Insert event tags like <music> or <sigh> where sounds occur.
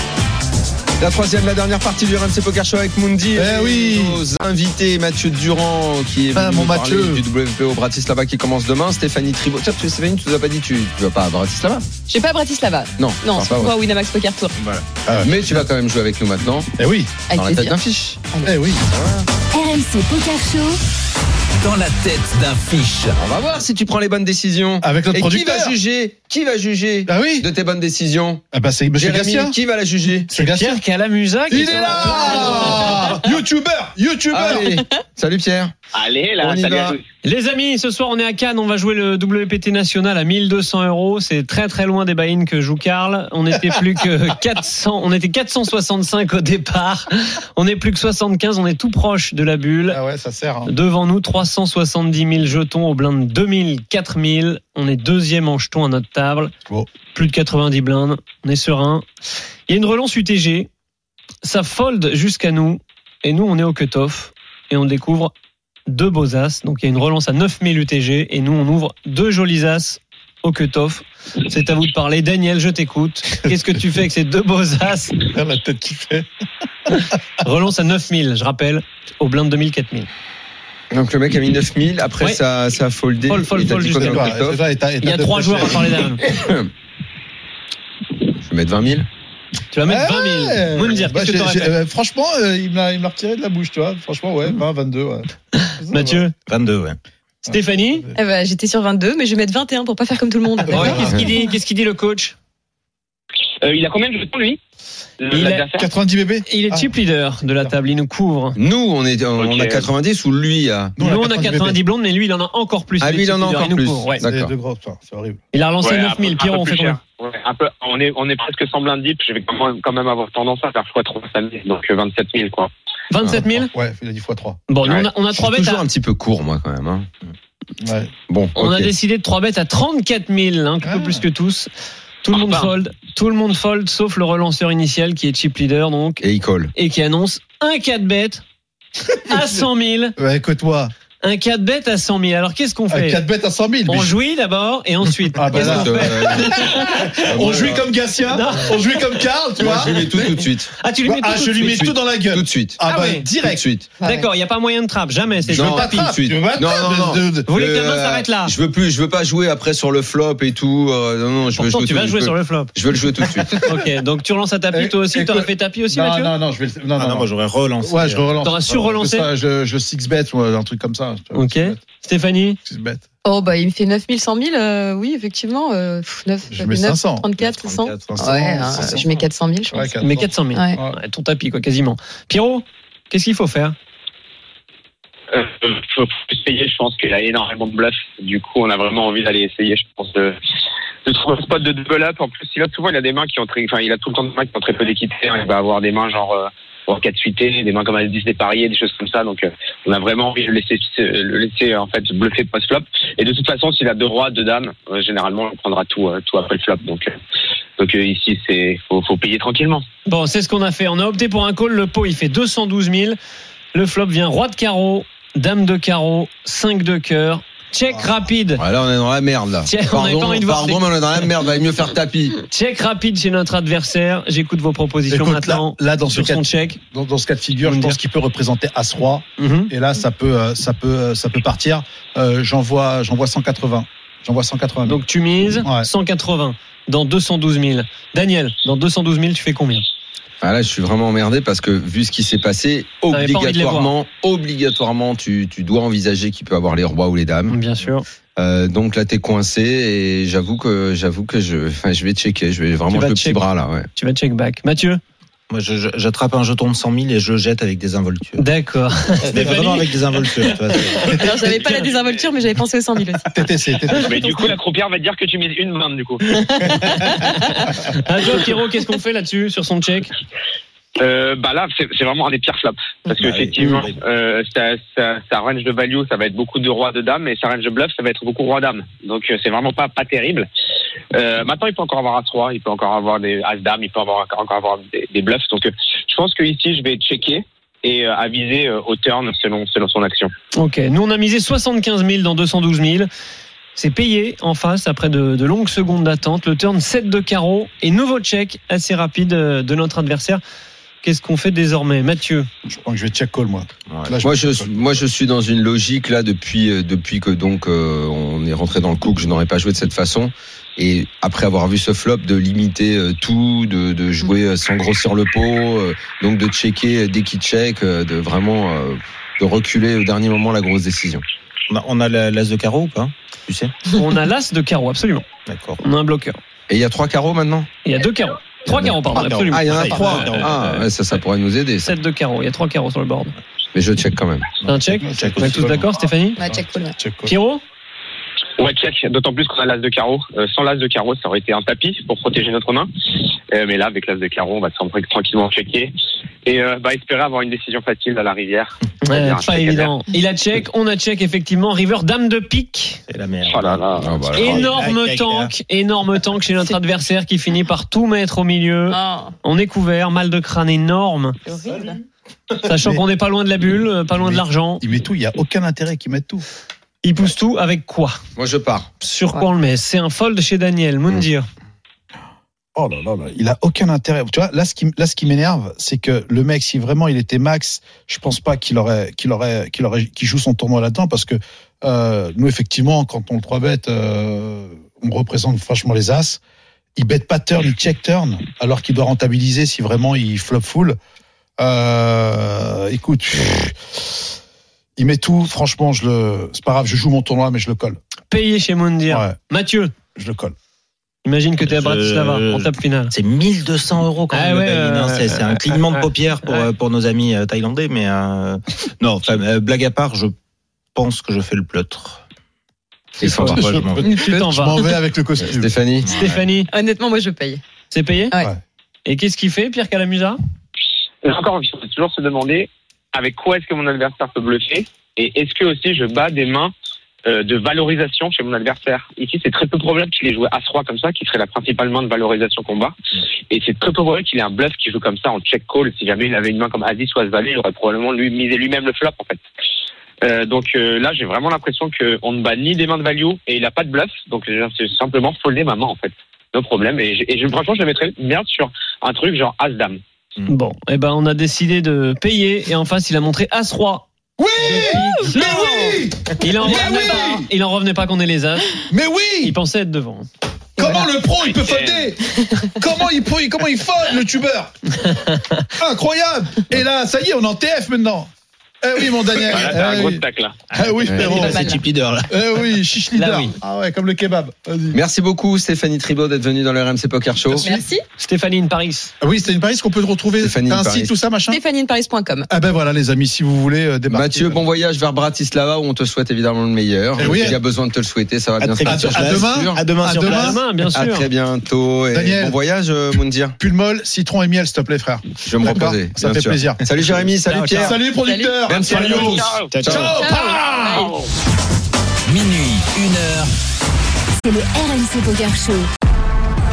La troisième, la dernière partie du RMC Poker Show avec Mundi. Eh oui. Nos invités, Mathieu Durand, qui est venu Ah, mon nous parler Mathieu. du WPO Bratislava qui commence demain. Stéphanie Tribault. Tiens, tu- Stéphanie, tu nous as pas dit, tu, tu vas pas à Bratislava J'ai pas à Bratislava. Non. Non, enfin, c'est pas pourquoi Winamax Poker Tour. vrai. Mais tu vas quand même jouer avec nous maintenant Eh oui, Avec dans la tête plaisir. d'un fiche. eh oui. RMC Poker Show. Dans la tête d'un fiche. On va voir si tu prends les bonnes décisions. Avec Ah, notre Et qui producteur. va juger Qui va juger Ah oui. de tes bonnes décisions Ah bah c'est Monsieur Jérémy, Garcia. qui va la juger Monsieur Garcia. Calamusa Il est là. <laughs> YouTubeur, YouTubeur. Ah, Allez. Salut Pierre. Allez, On là, y salut va. à tous. Les amis, ce soir on est à Cannes, on va jouer le WPT national à 1200 euros. C'est très très loin des buy que joue Karl. On était <laughs> plus que 400, on était 465 au départ. On est plus que 75, on est tout proche de la bulle. Ah ouais, ça sert. hein. Devant nous, 370 000 jetons au blind 2000, 4000. On est deuxième en jetons à notre table. Bon. Plus de 90 blindes. On est serein. Il y a une relance UTG. Ça fold jusqu'à nous. Et nous, on est au cut-off. Et on découvre deux beaux as. Donc il y a une relance à 9000 UTG. Et nous, on ouvre deux jolis as au cut-off. C'est à vous de parler. Daniel, je t'écoute. Qu'est-ce que tu fais avec ces deux beaux as Ah, La tête qui fait. Relance à 9000, je rappelle, au blind 2000, 4000. Donc le mec a mis 9000, après Ouais. ça, ça a foldé. Fold, fold, et t'as fold, dit juste qu'on est au là-bas. cut-off. C'est ça, et t'as- et Il y a t'as trois tête joueurs à de chef. parler derrière nous. Je vais mettre 20 000. Tu vas mettre Ah 20 000. Ouais. Moundir, Bah, qu'est-ce que j'ai- t'aurais j'ai- fait euh, Franchement, euh, il me l'a il me l'a retiré de la bouche, tu vois. Franchement, ouais, 20, 22. ouais. Ça, ouais. Mathieu 22, ouais. Stéphanie Eh ben, J'étais sur 22, mais je vais mettre 21 pour pas faire comme tout le monde. Ah Ouais, Qu'est-ce qu'il dit, qu'est-ce qu'il dit le coach Euh, il a combien de jetons, lui Le- Il a- l'adversaire 90 bébés Il est Ah. chip leader de la table, il nous couvre. Nous, on, est, on Ok. a 90 ou lui a. Nous, on a 90 90 blondes, mais lui, il en a encore plus. Ah, lui, est il en a chip leader, encore nous plus. couvre, ouais. D'accord. C'est deux gros, putain, c'est horrible. Il a relancé Ouais, un 9000. peu- un Pierre, peu on plus fait combien cher. Ouais, un peu, on, est, on est presque semblant deep. Je vais quand même, quand même avoir tendance à faire x3 samedi, donc euh, 27 000, quoi. 27 000 Ouais, il a dit x3. Bon, nous, Ouais. on, a, on a Je suis 3 bêtes toujours à- un petit peu court, moi, quand même. hein. Ouais. Bon, On ok. a décidé de 3 bêtes à 34 000, hein, un Ah. peu plus que tous. Tout le monde Enfin. fold, tout le monde fold, sauf le relanceur initial qui est chip leader, donc, Et il colle. et qui annonce un 4 bêtes à 100 000. Ouais, écoute-moi, Un 4 bêtes à 100 000. Alors, qu'est-ce qu'on à fait 4 Ah, bêtes à 100 000. On mais- jouit d'abord et ensuite. Ah, bah Qu'est-ce là, qu'on Euh, fait <laughs> euh, On moi, jouait euh, comme Gatien, Non. on jouait comme Karl, tu Moi, vois. je lui mets tout tout de suite. Ah, tu lui mets Ah, tout je de lui suite. mets suite. tout dans la Tout gueule. <laughs> de suite. Ah, Ah bah, ouais. Tout de direct. suite. D'accord, il n'y a pas moyen de trappe, jamais. C'est Non, jeu pas rapide. de suite. Tu veux pas Non, non, non. de- de- de- Vous voulez que la Euh, main s'arrête là Je veux plus, je veux pas jouer après sur le flop et tout. euh, non, non, je veux Pourtant, jouer tu tout- vas je jouer veux- sur le flop. Je veux le jouer tout de suite. <laughs> Ok, donc tu relances à tapis, toi aussi. Eh, Écoute- T'aurais fait tapis aussi, Non, Mathieu non, non, je vais le. Non, Ah non, non, moi j'aurais relancé. euh. Ouais, je le relance. T'auras surrelancé Ça, Je, je 6 bet ou un truc comme ça. Ok. Stéphanie 6 bet. Oh, bah, il me fait 9000, 100 000. euh, oui, effectivement. euh, pff, 9, Je mets 9, 500. 34, 100. 34, Ouais, hein, 500. je mets 400 000, je pense. Ouais, Mais 400 000. Ouais. Ouais, ton tapis, quoi, quasiment. Pierrot, qu'est-ce qu'il faut faire Euh, faut plus payer, <laughs> je pense qu'il y a énormément de bluffs. Du coup, on a vraiment envie d'aller essayer, je pense, de, de trouver un spot de double-up. En plus, il a souvent, il a des mains qui ont très, enfin, il a tout le temps des mains qui ont très peu d'équité. hein. Il va avoir des mains genre, euh, genre 4 suités, des mains comme à 10 dépareillées, des choses comme ça. Donc, euh, on a vraiment envie de le laisser, euh, le laisser, en fait, bluffer post-flop. Et de toute façon, s'il a deux rois, deux dames, euh, généralement, on prendra tout, euh, tout après le flop. Donc, euh, donc euh, ici, c'est, faut, faut payer tranquillement. Bon, c'est ce qu'on a fait. On a opté pour un call. Le pot, il fait 212 000. Le flop vient roi de carreau, dame de carreau, 5 de cœur. Check Ah. rapide. Ouais, là, on est dans la merde, là. Tiens, on avait pardon, pas envie de voir pardon, les- mais on est dans la merde. Va mieux faire tapis. Check rapide chez notre adversaire. J'écoute vos propositions Écoute, là, maintenant là, dans, ce sur cas, son check. dans, dans ce cas de figure, Vous je me pense dire. qu'il peut représenter As-Roi. Mhm. Et là, ça peut, euh, ça peut, euh, ça peut partir. Euh, J'envoie j'envoie 180. J'envoie 180. Donc tu mises Ouais. 180 dans 212 000. Daniel, dans 212 000, tu fais combien Ah là, je suis vraiment emmerdé parce que vu ce qui s'est passé, T'avais pas envie de les voir. Mhm. Mm. obligatoirement, obligatoirement, tu, tu dois envisager qu'il peut avoir les rois ou les dames. Bien sûr. Euh, donc là, t'es coincé et j'avoue que j'avoue que je, enfin, je vais checker. Je vais vraiment vas le petit checker. bras là. Ouais. Tu vas check back. Mathieu Moi, je- je- j'attrape un jeton de 100 000 et je le jette avec des <laughs> involtures. D'accord. Mais vraiment avec des involtures. tu vois, c'est- Alors, <laughs> j'avais pas la désinvolture, mais j'avais pensé aux 100 000 aussi. TTC, TTC. Mais du coup, la croupière va te dire que tu mises une main, du coup. Ah, Joe Kiro, qu'est-ce qu'on fait là-dessus sur son check Euh, bah là, c'est c'est vraiment un des pires flaps. Parce que Bah oui, effectivement, oui, oui. euh, sa, sa- sa range de value, ça va être beaucoup de roi de dame, et sa range de bluff, ça va être beaucoup roi dame. Donc euh, c'est vraiment pas pas terrible. Euh, maintenant, il peut encore avoir as 3 il peut encore avoir des as dame, il peut avoir encore avoir des, des bluffs. Donc euh, je pense que ici, je vais checker et euh, aviser euh, au turn selon selon son action. Ok, nous on a misé 75 000 dans 212 000. C'est payé en face après de, de longues secondes d'attente. Le turn 7 de carreau et nouveau check assez rapide euh, de notre adversaire. Qu'est-ce qu'on fait désormais Mathieu Je pense que je vais check call, moi. Ouais. Là, Moi, je, moi, je suis dans une logique là depuis euh, depuis que donc euh, on est rentré dans le coup que je n'aurais pas joué de cette façon. Et après avoir vu ce flop, de limiter euh, tout, de, de jouer euh, sans grossir le pot, euh, donc de checker dès qu'il check, euh, de vraiment euh, de reculer au dernier moment la grosse décision. On a- On a la- l'as de carreau ou pas Tu sais On a l'as de carreau, absolument. D'accord. On a un bloqueur. Et il y a trois carreaux maintenant. Il y a deux carreaux. Trois carreaux, pardon, Trois absolument. Ah, il y en a Ah, trois. il y en a trois. Ah, ouais, ça, ça pourrait nous aider. Ça. 7 de carreau, il y a trois carreaux sur le board. Mais je check quand même. Un check Check On est aussi. tous d'accord, Stéphanie <laughs> Ouais, check call, ouais. check call. Pierrot Ouais, check. D'autant plus qu'on a l'as de carreau. Euh, sans l'as de carreau, ça aurait été un tapis pour protéger notre main. Euh, mais là, avec l'as de carreau, on va s'en- tranquillement checker et euh, bah, espérer avoir une décision facile à la rivière. Ouais, bien, Euh, Pas check évident. Il a check, on a check effectivement. River, dame de pique. C'est la merde. Oh là là. Ah, bah, alors, Énorme Aïe, aïe, aïe. tank, énorme tank chez notre adversaire qui finit par tout mettre au milieu. Ah, On est couvert, mal de crâne énorme, c'est horrible. sachant Mais- qu'on n'est pas loin de la bulle, euh, pas loin de Mais- l'argent. Il met tout, il n'y a aucun intérêt qu'il mette tout. Il pousse tout avec quoi moi, je pars. Sur quoi Ouais. on le met C'est un fold chez Daniel, Moundir. Oh là là là, il a aucun intérêt. Tu vois, là, ce qui, là, ce qui m'énerve, c'est que le mec, si vraiment il était max, je pense pas qu'il aurait, qu'il aurait, qu'il aurait, qu'il joue son tournoi là-dedans parce que, euh, nous, effectivement, quand on le 3 bet, euh, on représente franchement les as. Il bet pas turn, il check turn, alors qu'il doit rentabiliser si vraiment il flop full. Euh, écoute, pff, il met tout. Franchement, je le, c'est pas grave, je joue mon tournoi, mais je le colle. Payé chez Moundir. Ouais, Mathieu, je le colle. imagine que t'es à Je- Bratislava en table finale. C'est 1200 euros quand Ah même. le ouais, Bailin, hein. ouais, c'est c'est un ouais, clignement ouais, de paupières pour, ouais. euh, pour nos amis euh, thaïlandais. Mais euh, non, enfin, euh, blague à part, je pense que je fais le pleutre. Il s'en va. Probablement. Tu t'en Je vas. m'en vais avec le costume. Stéphanie, Stéphanie, Honnêtement, moi, je paye. c'est payé Ouais. Ouais. Et qu'est-ce qu'il fait, Pierre Calamusa Et encore, il faut toujours se demander avec quoi est-ce que mon adversaire peut bluffer et est-ce que aussi je bats des mains euh, de valorisation chez mon adversaire. Ici, c'est très peu probable qu'il ait joué As-3 comme ça, qui serait la principale main de valorisation combat. Et c'est très peu probable qu'il ait un bluff qui joue comme ça en check call. Si jamais il avait une main comme As-10 ou As-Valet, il aurait probablement lui misé lui-même le flop en fait. Euh, donc euh, là, j'ai vraiment l'impression qu'on ne bat ni des mains de value et il n'a pas de bluff. Donc euh, c'est simplement folder ma main en fait. No problème. Et, je- et je, franchement, je le mettrais merde sur un truc genre As-Dame. Hmm. Bon, eh ben on a décidé de payer et en face il a montré As-Roi. Oui! Depuis- il en Mais revenait oui pas, il en revenait pas qu'on ait les As. Mais Il oui pensait être devant. Comment le pro il peut folder Comment il peut, comment il fold le tubeur <laughs> Incroyable Et là, ça y est, on est en TF maintenant. Eh oui, mon Daniel. Voilà, t'as eh, un gros hein. oui. stack là. Eh oui, frérot. Pas mal. C'est cheap leader là. Eh oui, chiche leader. Là, oui. Ah ouais, comme le kebab. Vas-y. merci beaucoup Stéphanie Tribaud d'être venue dans le RMC Poker Show. Merci. Stéphanie in Paris. Ah Oui, c'était une Paris qu'on peut te retrouver. Stéphanie T'as un Paris. site, tout ça, machin StéphanieInParis.com. Ah ben voilà, les amis, si vous voulez euh, débarquer. Mathieu, bon voyage vers Bratislava où on te souhaite évidemment le meilleur. Eh oui. Il y a besoin de te le souhaiter, ça va À bien se très vite passer. sur je place. suis sûr. À demain À sur demain. place. À demain, bien À sûr. Ah, très bientôt et Daniel. bon voyage euh, Moundir. Pull molle, citron et miel, s'il te plaît, frère. Je vais me D'accord, reposer. Ça bien fait sûr. plaisir. Salut Jérémy, salut Ciao, ciao. Pierre. Salut, producteur. Merci à Salut. tous. Ciao. Oh, Ciao. Minuit, 1 heure. C'est le RMC Poker Show.